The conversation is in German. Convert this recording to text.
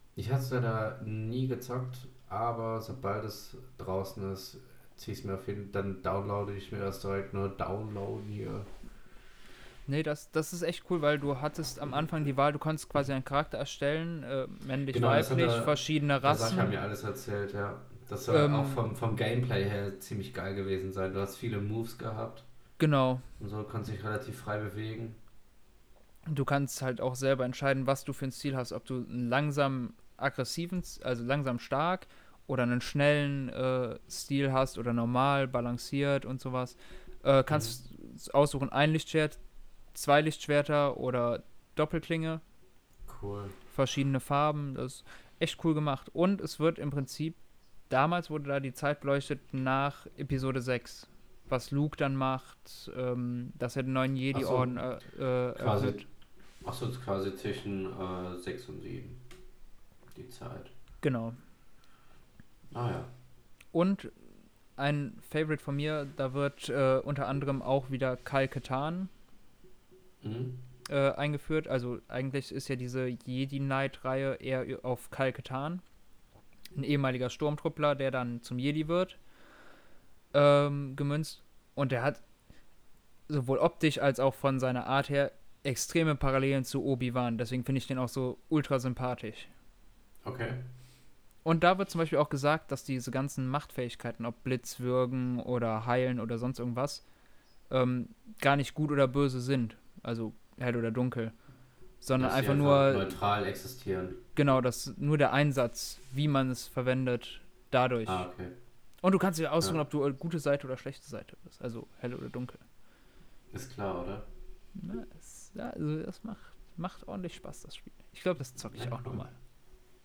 Ich hatte es leider nie gezockt, aber sobald es draußen ist, ziehe ich es mir auf jeden Fall, dann downloade ich mir das direkt nur downloaden hier. Nee, das, das ist echt cool, weil du hattest am Anfang die Wahl, du konntest quasi einen Charakter erstellen, äh, männlich, Genau, das weiblich, hat er- verschiedene Das Sascha Rassen. mir alles erzählt, ja. Das soll Ähm, auch vom, vom Gameplay her ziemlich geil gewesen sein. Du hast viele Moves gehabt Genau. und so kannst dich relativ frei bewegen. Du kannst halt auch selber entscheiden, was du für einen Stil hast, ob du einen langsam aggressiven, also langsam stark oder einen schnellen äh, Stil hast oder normal, balanciert und sowas. Äh, kannst aussuchen, ein Lichtschwert, zwei Lichtschwerter oder Doppelklinge, Cool. verschiedene Farben. Das ist echt cool gemacht. Und es wird im Prinzip, damals wurde da die Zeit beleuchtet nach Episode 6. Was Luke dann macht, ähm, dass er den neuen Jedi-Orden äh, äh, Quasi. erhöht. Achso, quasi zwischen äh, 6 und 7. Die Zeit. Genau. Ah ja. Und ein Favorite von mir, da wird äh, unter anderem auch wieder Kal Ketan Mhm. äh, eingeführt. Also eigentlich ist ja diese Jedi Knight-Reihe eher auf Kal Ketan. Ein ehemaliger Sturmtruppler, der dann zum Jedi wird, ähm, gemünzt. Und der hat sowohl optisch als auch von seiner Art her extreme Parallelen zu Obi-Wan. Deswegen finde ich den auch so ultra sympathisch. Okay. Und da wird zum Beispiel auch gesagt, dass diese ganzen Machtfähigkeiten, ob Blitzwürgen oder Heilen oder sonst irgendwas, ähm, gar nicht gut oder böse sind. Also hell oder dunkel. Sondern Dass sie einfach nur, neutral existieren. genau, das nur der Einsatz, wie man es verwendet, dadurch. Ah, okay. Und du kannst dir aussuchen, Ja. ob du äh, gute Seite oder schlechte Seite bist. Also hell oder dunkel. Ist klar, oder? Na, es, ja, also das macht, macht ordentlich Spaß, das Spiel. Ich glaube, das zocke ich Ja, auch cool. nochmal.